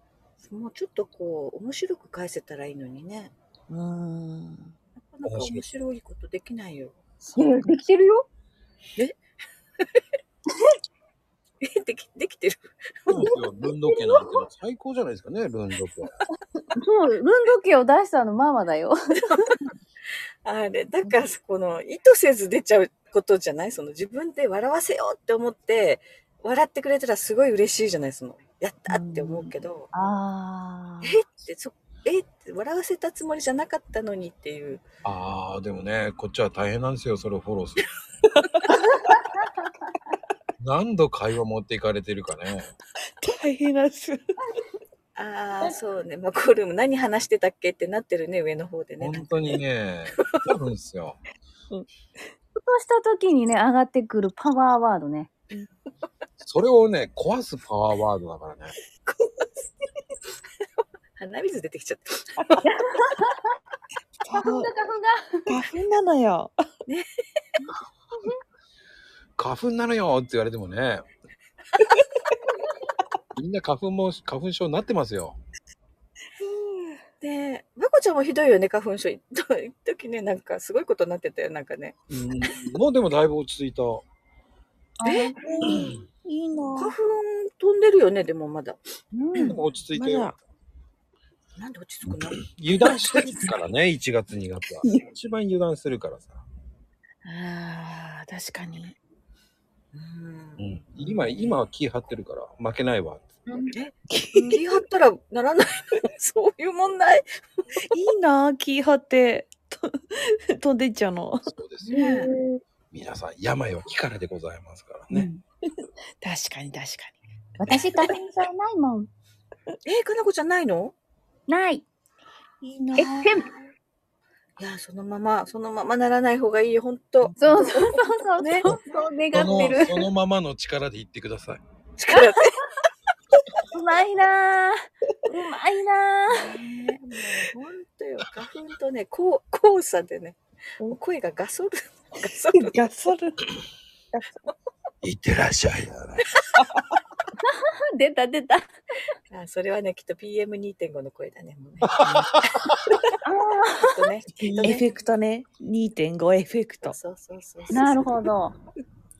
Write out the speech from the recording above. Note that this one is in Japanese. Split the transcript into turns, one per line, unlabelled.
もうちょっとこう面白く返せたらいいのにね。
うん。
なかなか面白いことできないよ。
いやできてるよ。
え できできてる。
そうですよルンド家なんてのは最高じゃないですかね、ルンド家。
そう、ルンドケを出したのママだよ。
あれだからこの意図せず出ちゃうことじゃない。その自分で笑わせようって思って笑ってくれたらすごい嬉しいじゃない。そのやったって思うけど、
ああ。
でそえって笑わせたつもりじゃなかったのにっていう。
ああ、でもね、こっちは大変なんですよ、それをフォロー する。何度会話持っていかれてるかね。
大変なんです。
ああそうね。まあ これも何話してたっけってなってるね上の方でね。
本当にね、あるんですよ。
ふとした時にね、上がってくるパワーワードね。
それをね、壊すパワーワードだからね。
鼻水出てきちゃった。
花粉
だ花粉
なのよ。
花粉なのよって言われても ね。みんな花粉も、花粉症になってますよ。
で、まこちゃんもひどいよね、花粉症。一時ね、なんかすごいことになってたよ、なんかね。
うんもうでもだいぶ落ち着いた。
え
いい
花
な。
粉飛んでるよね、でもまだ。
でも落ち着いたよ。
まだ
なんで落ち着くの
油断してるからね、1月2月は。 一番油断するからさ。
ああ、確かに。
うん。
ん、今、今は気張ってるから、負けないわ。
え、気張ったらならない そういう問題
いいな、気張って。と 飛んでっちゃうの。
そうですよ。
ね
皆さん、病は気からでございますからね。
確かに確かに。
私、花粉症ないもん。
え、かなこちゃんないの
ない。
いいな
え、ペン。
いや、そのまま、そのままならない方がいいよ、ほんと。
そうそうそうそう。
ね
そうそう、
そ
願って
の、
る。
そのままの力で言ってください。
力で。
うまいなぁ。うまいなぁ。
ねもうほんとよ。花粉とね、こう、交差でね、声がガソル、ガソ ル。
ガソル。
いってらっしゃい。
出た出た。あ
あ、それはね、きっと PM2.5 の声だね、もうね。
あ
きっとね、きっと
エ
ね
フェクトね。2.5エフェクト。
そうそうそうそう。
なるほど。